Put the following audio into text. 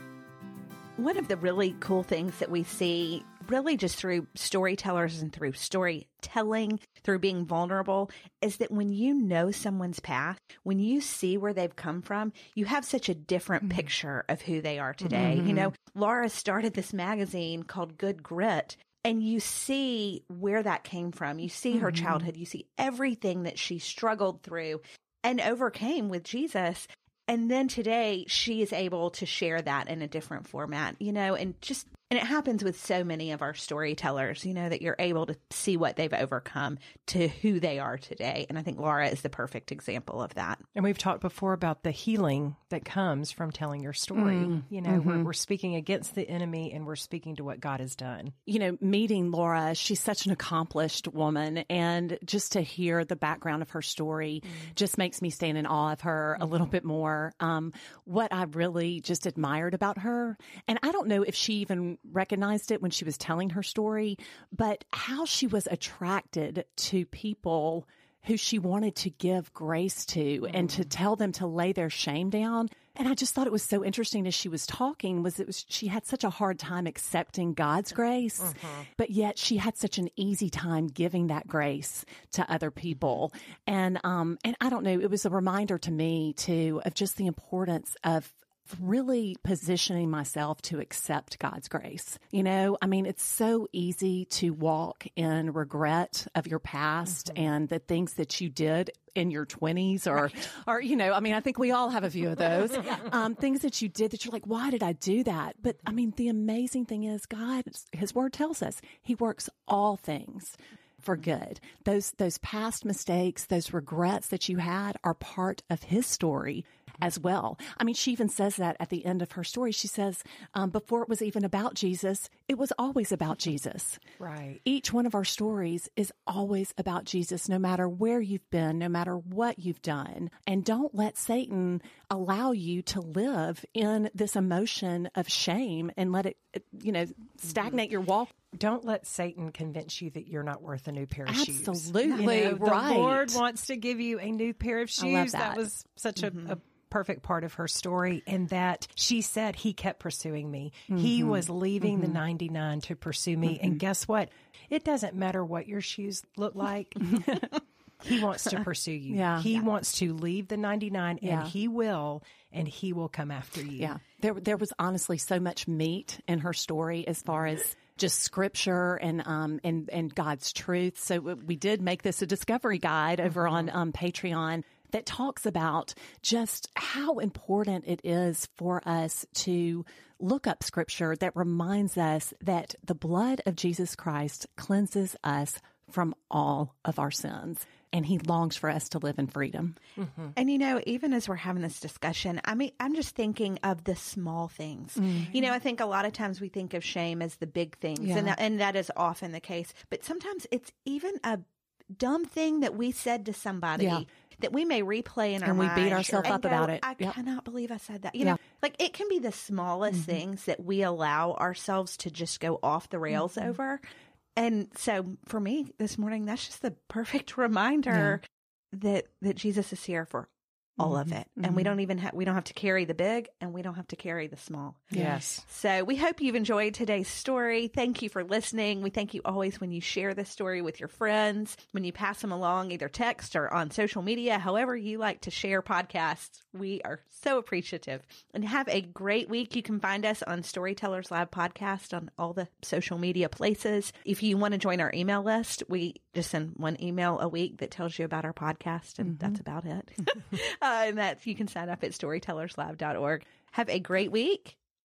One of the really cool things that we see, really just through storytellers and through storytelling, through being vulnerable, is that when you know someone's path, when you see where they've come from, you have such a different mm-hmm. picture of who they are today. Mm-hmm. You know, Laura started this magazine called Good Grit and you see where that came from. You see her mm-hmm. childhood, you see everything that she struggled through. and overcame with Jesus. And then today she is able to share that in a different format, you know, and just and it happens with so many of our storytellers, you know, that you're able to see what they've overcome to who they are today. And I think Laura is the perfect example of that. And we've talked before about the healing that comes from telling your story. Mm, you know, mm-hmm. we're, we're speaking against the enemy and we're speaking to what God has done. You know, meeting Laura, she's such an accomplished woman. And just to hear the background of her story mm. just makes me stand in awe of her a little bit more. Um, what I really just admired about her, and I don't know if she even recognized it when she was telling her story, but how she was attracted to people who she wanted to give grace to mm. and to mm. tell them to lay their shame down. And I just thought it was so interesting as she was talking was it was she had such a hard time accepting God's grace, mm-hmm. but yet she had such an easy time giving that grace to other people. And um and I don't know, it was a reminder to me too of just the importance of really positioning myself to accept God's grace. You know, I mean, it's so easy to walk in regret of your past mm-hmm. and the things that you did in your 20s or right. or you know i mean i think we all have a few of those um, things that you did that you're like why did i do that but i mean the amazing thing is god his word tells us he works all things for good. Those, those past mistakes, those regrets that you had are part of his story as well. I mean, she even says that at the end of her story. She says, um, before it was even about Jesus, it was always about Jesus. Right. Each one of our stories is always about Jesus, no matter where you've been, no matter what you've done. And don't let Satan allow you to live in this emotion of shame and let it, you know, stagnate your walk don't let Satan convince you that you're not worth a new pair of Absolutely, shoes. Absolutely, you know, right. The Lord wants to give you a new pair of shoes. That. that. was such mm-hmm. a, a perfect part of her story and that she said he kept pursuing me. Mm-hmm. He was leaving mm-hmm. the 99 to pursue me. Mm-hmm. And guess what? It doesn't matter what your shoes look like. he wants to pursue you. Yeah. He yeah. wants to leave the 99 yeah. and he will and he will come after you. Yeah. There there was honestly so much meat in her story as far as just scripture and um and and God's truth. So we did make this a discovery guide over on um, Patreon that talks about just how important it is for us to look up scripture that reminds us that the blood of Jesus Christ cleanses us from all of our sins. And he longs for us to live in freedom. Mm-hmm. And you know, even as we're having this discussion, I mean, I'm just thinking of the small things. Mm-hmm. You know, I think a lot of times we think of shame as the big things, yeah. and, that, and that is often the case. But sometimes it's even a dumb thing that we said to somebody yeah. That we may replay in our and we beat ourselves up go, about it. I yep. cannot believe I said that. You yeah. know, like it can be the smallest mm-hmm. things that we allow ourselves to just go off the rails mm-hmm. over. And so for me this morning, that's just the perfect reminder yeah. that that Jesus is here for all mm-hmm. of it. And mm-hmm. we don't even have, we don't have to carry the big and we don't have to carry the small. Yes. So we hope you've enjoyed today's story. Thank you for listening. We thank you always when you share this story with your friends, when you pass them along, either text or on social media, however you like to share podcasts. We are so appreciative and have a great week. You can find us on Storytellers Lab podcast on all the social media places. If you want to join our email list, we just send one email a week that tells you about our podcast and mm-hmm. that's about it. uh, and that you can sign up at storytellerslab.org. Have a great week.